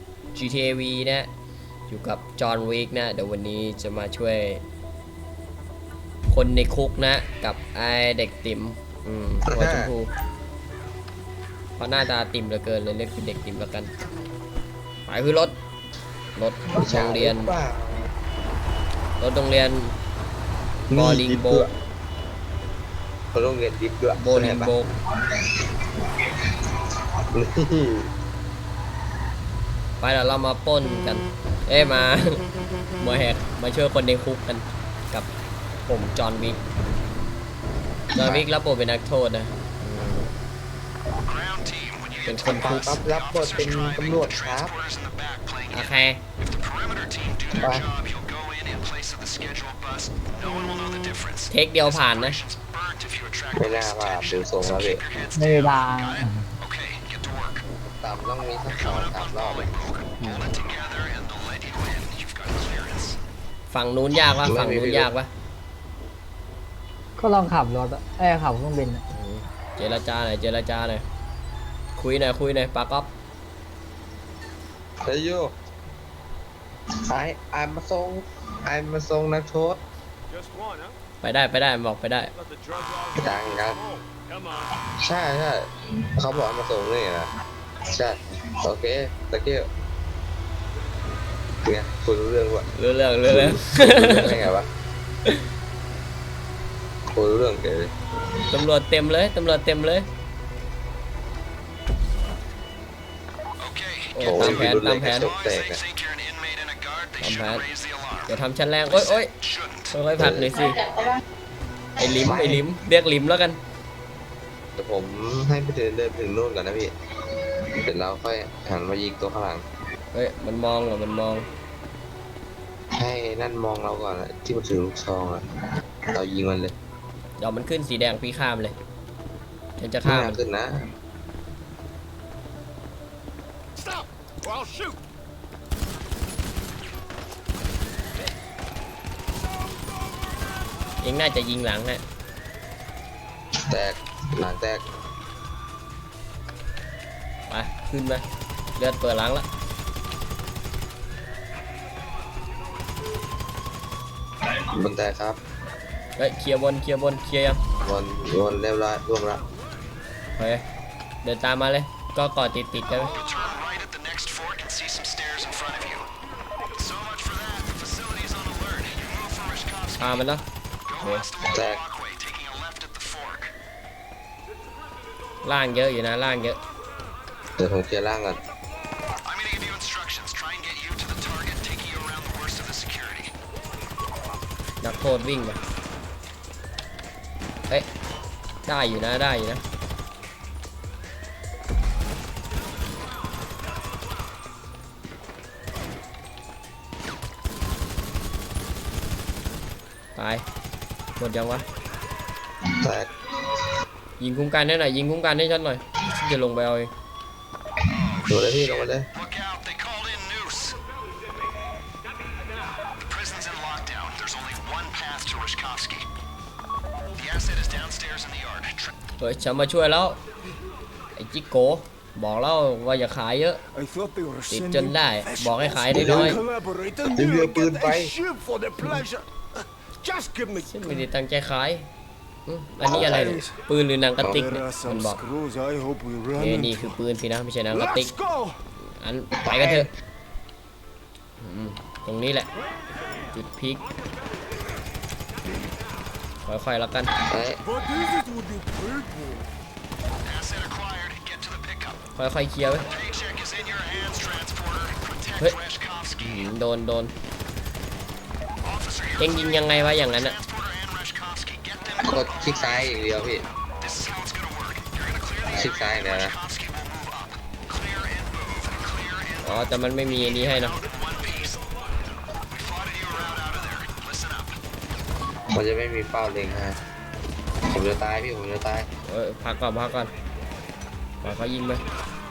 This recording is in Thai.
GTA V นะอยู่กับจอห์นวิกนะเดี๋ยววันนี้จะมาช่วย คนในคุกนะ กับไอเด็กติ๋มอืมหัวชมพูเพราะหน้าตาติ่มเหลือเกินเลยเรียกเป็นเด็กติ๋มแล้วกันไปคือรถรถโรงเรียนรถโรงเรียนบอลิงโบกเขาโรงเรียนดิฟด้วยโบลิงโบก นี่ไปเดี๋ยวเรามาปล้นกัน เอ้ยมา มาแหกมาช่วยคนในคุกกันกับผมจอห์นวิก จอห์นวิกรับบทเป็นนักโทษนะอืมเป็นคนคุกรับรับบทเป็นตำรวจครับโอเคไปเทคเดียวผ่านนะไม่น่าว่าดูทรงแล้วพี่ไม่มีทาง ตามต้องมีสักสองสามรอบเลยฝั่งนู้นยากปะฝั่งนู้นยากปะก็ลองขับรถอะเอ้ยขับเครื่องบินอะอืมเจรจาหน่อยเจรจาหน่อยคุยหน่อยคุยหน่อยปากก๊อฟเฮ้ยโยไอ้ไอ้มาทรงไอ้มาทรงนักโทษ Just one, huh? ไปได้ไปได้บอกไปได้ Let the drug lord ดังกัน home. Come on. ใช่ใช่เขาบอกให้มาส่งนี่นะ ใช่โอเคตะเกียบเนี่ยคุยรู้เรื่องวะเรื่องเรื่องเรื่องเรื่องคุยรู้เรื่องได้ไงวะคุยรู้เรื่องเก๋เลยตำรวจเต็มเลยตำรวจเต็มเลยโอ้โอ้ตายมแผนรุนตามแผนตกแตกอะตามแผนอย่าทำชั้นแรงโอ้ยโอ้ยค่อยๆผลักหน่อยสิไอ้ลิมไอ้ลิมเรียกลิมแล้วกันแต่ผมให้ไปเดินเดินถึงนู่นก่อนนะพี่ เสร็จแล้วค่อยหันมายิงตัวข้างหลัง เฮ้ยมันมองเหรอมันมอง ให้นั่นมองเราก่อนอะที่มันถือลูกซองอะเรายิงมันเลยเดี๋ยวมันขึ้นสีแดงพี่ข้ามเลยฉันจะไม่ข้ามน่ามันขึ้นนะ Stop, or I'll shoot. เองน่าจะยิงหลังฮะแตกหลังแตก ไปขึ้นมาเลือดเปิดหลังแล้วบนแตกครับเฮ้ยเคลียร์บนเคลียร์บนเคลียร์ยังวนวนเรียบร้อยร่วงละเฮ้ยเดินตามมาเลย ก็กอดติดติดๆกันไว้ Turn right at the next fork and see some stairs in front of you. So much for that. The facility's on alert. You move for Rishkovsky. พามันแล้ว Go west along the walkway, taking a left at the fork. ล่างเยอะอยู่นะล่างเยอะ เดี๋ยวผมเคลียร์ร่างก่อน I'm gonna give you instructions. Try and get you to the target, taking you around the worst of the security. นักโทษวิ่งมาเฮ้ย ได้อยู่นะ ได้อยู่นะ ตาย หมดยังวะ แตกยิงคุ้มกันให้หน่อย ยิงคุ้มกันให้ฉันหน่อยฉันจะลงไปเอาเอง ดูเลยพี่ลงมาเลย Look out, they called in Noose. The prison's in lockdown. There's only one path to Rishkovsky. The asset is downstairs in the yard. Tr- เฮ้ยฉันมาช่วยแล้วไอ้จิโกบอกแล้วว่าอย่าขายเยอะ I thought they were ติด sending จนได้บอกให้ขายน้อย collaborator. Give me a You good get bite. a ship for the pleasure. Just give me. ๆฉันไม่ได้ตั้งใจขาย อืมอันนี้อะไรเนี่ยปืนหรือหนังกระติก There เนี่ย are มัน some บอก screws. I hope we เอ้ย run. นี่คือปืนสินะไม่ใช่หนังกระติก Let's go. อันไปกันเถอะอืมตรงนี้แหละ จุดพีคค่อยๆแล้วกันไอ้ But this is what you paid for. asset acquired. Get to the pickup. ค่อยๆเคลียร์ไว้ Paycheck is in your hands, transporter. Protect Hey. Reshkovsky. อืมโดนโดน Officer, เอ็งยิงยังไงวะอย่างนั้นอะ กดคลิกซ้ายอย่างเดียวพี่ This is how it's gonna work. You're gonna clear the คลิกซ้ายอย่างเดียว area. นะ Reshkovsky will move up. Clear and move. Clear and อ๋อ แต่มันไม่มีอันนี้ให้เนอะ out in one piece. We plotted you a route out of there. Listen up. มันจะไม่มีเป้าเล็งฮะ ผมจะตายพี่ผมจะตาย เออพักก่อนพักก่อนปล่อยเขายิงไป